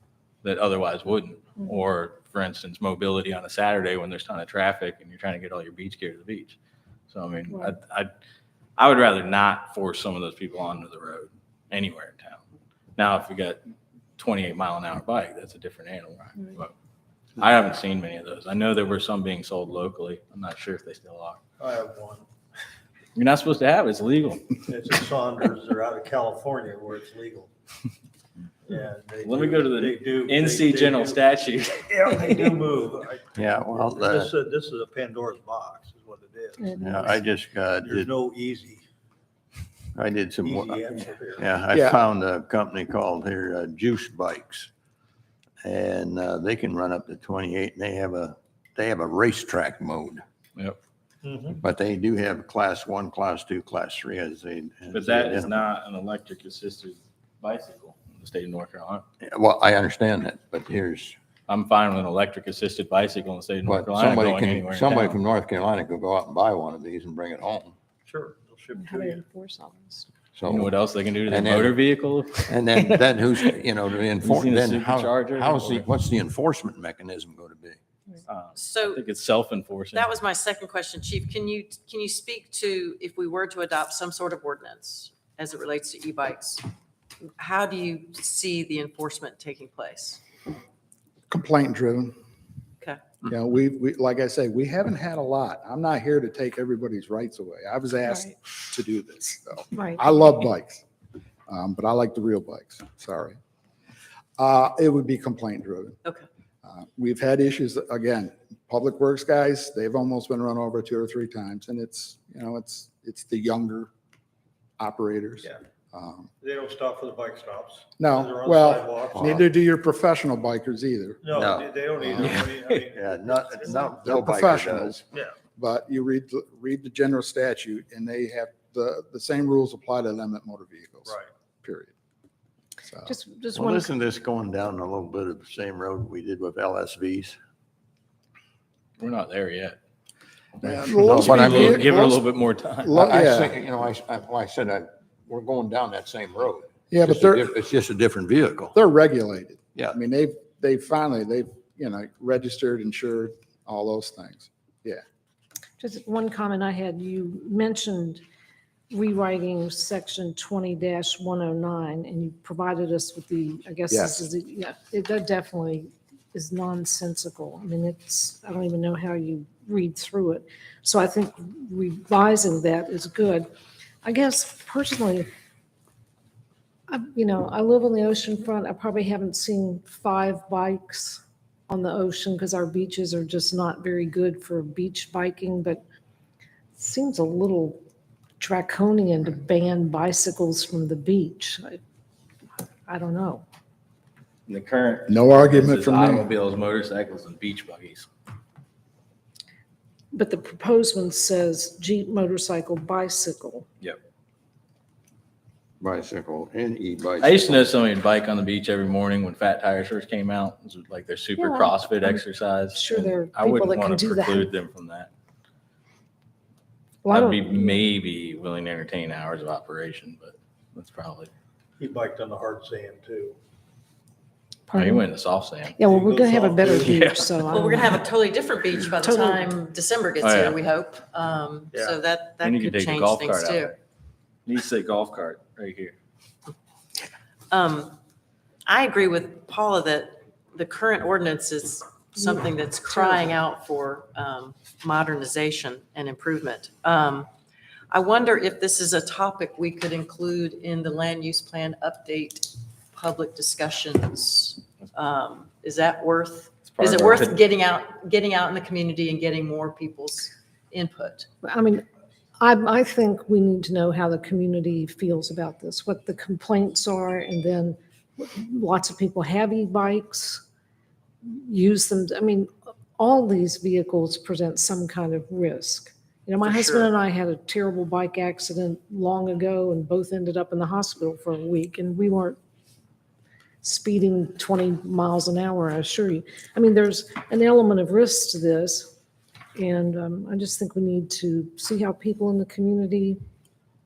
that otherwise wouldn't. Mm-hmm. Or for instance, mobility on a Saturday when there's ton of traffic and you're trying to get all your beach gear to the beach. So I mean, Right. I, I, I would rather not force some of those people onto the road anywhere in town. Now, if you got 28 mile an hour bike, that's a different animal. Right. But I haven't seen many of those. I know there were some being sold locally. I'm not sure if they still are. I have one. You're not supposed to have it. It's legal. It's a Saunders. They're out of California where it's legal. Yeah. they Let me do- go to the they do- they- NC they general do- statute. Yeah, they do move. I- Yeah, well, This, the, is- this is a Pandora's box is what it is. yeah, I just, uh, There's did, no easy, I did some, wo- easy answer here. yeah, I Yeah. found a company called here, uh, Juice Bikes. And, uh, they can run up to twenty-eight and they have a, they have a racetrack mode. Yep. Mhm. But they do have class one, class two, class three as they. But as they that is identify. not an electric assisted bicycle in the state of North Carolina. Well, I understand that, but here's I'm fine with an electric assisted bicycle in the state of But North Carolina somebody going anywhere. can, in somebody town. from North Carolina could go out and buy one of these and bring it home. Sure. They'll ship it How to to you. enforce all this. You know So, what else they can do to their And then- motor vehicle? and then, then who's, you know, to enforce, seen a then how, supercharger? how's the, what's the enforcement mechanism going to be? Uh, I So think it's self-enforcing. that was my second question, Chief. Can you, can you speak to if we were to adopt some sort of ordinance as it relates to e-bikes? How do you see the enforcement taking place? Complaint driven. Okay. You know, we, we, like I say, we haven't had a lot. I'm not here to take everybody's rights away. I was asked Right. to do this, so. Right. I love bikes, um, but I like the real bikes, sorry. Uh, it would be complaint driven. Okay. Uh, We've had issues, again, Public Works guys, they've almost been run over two or three times, and it's, you know, it's, it's the younger operators. Yeah. Um, They don't stop for the bike stops. They're No, on well, sidewalks. neither do your professional bikers either, No, No. they- they don't either. Yeah. I mean- I mean, Yeah, not, not, They're no biker professionals. does. but you read, the- read the general statute, and they have, the, the same rules apply to them at motor vehicles, Right. period. So, Just, just Well, one, isn't this going down a little bit of the same road we did with LSVs? We're not there yet. Yeah, No, low but I Give mean- speed vehi- it give it a low little bit more time. Lo- I- I yeah. think, You know, I, I, well, I said, I, we're going down that same road. Yeah, but Just a they're, diff- It's just a different vehicle. they're regulated. Yeah. I mean, they've, they finally, they've, you know, registered, insured, all those things. just one comment I had. You mentioned rewriting section twenty one oh nine, and you provided us with the, I guess Yes. this is, the- yeah, it that definitely is nonsensical. I mean, it's, I don't even know how you read through it. So I think revising that is good. I guess personally, I, you know, I live on the ocean front. I probably haven't seen five bikes on the ocean because our beaches are just not very good for beach biking, but it seems a little draconian to ban bicycles from the beach. I- I don't know. The current No argument is from me. automobiles, motorcycles, and beach buggies. But the proposed one says Jeep, motorcycle, bicycle. Bicycle and e-bicycle. I used to know somebody would bike on the beach every morning when Fat Tires first came out. It was like their super Yeah, I'm- CrossFit I'm exercise. sure and there are I people wouldn't that can want to do that. preclude them from that. Well, I I'd be don't- maybe willing to entertain hours of operation, but that's probably. He biked on the hard sand too. Oh, you pardon? went to soft sand. Yeah, well, we're going to have a better Yeah. beach, so. I Well, we're don't going to have know. a totally different beach by the Totally. time December gets Oh, yeah. here, we hope. Um, Yeah. So that, that Then you can could take the change golf things cart out. too. there. Needs to say golf cart right here. Um, I agree with Paula that the current ordinance is something that's crying out for um, modernization and improvement. Um, I wonder if this is a topic we could include in the land use plan update public discussions. Um, Is that worth, It's part is of it our worth pit- getting out, getting out in the community and getting more people's input? I mean, I, I think we need to know how the community feels about this, what the complaints are, and then lots of people have e-bikes, use them, I mean, all these vehicles present some kind of risk. You know, my For husband sure. and I had a terrible bike accident long ago and both ended up in the hospital for a week, and we weren't speeding 20 miles an hour, I assure you. I mean, there's an element of risk to this, and um, I just think we need to see how people in the community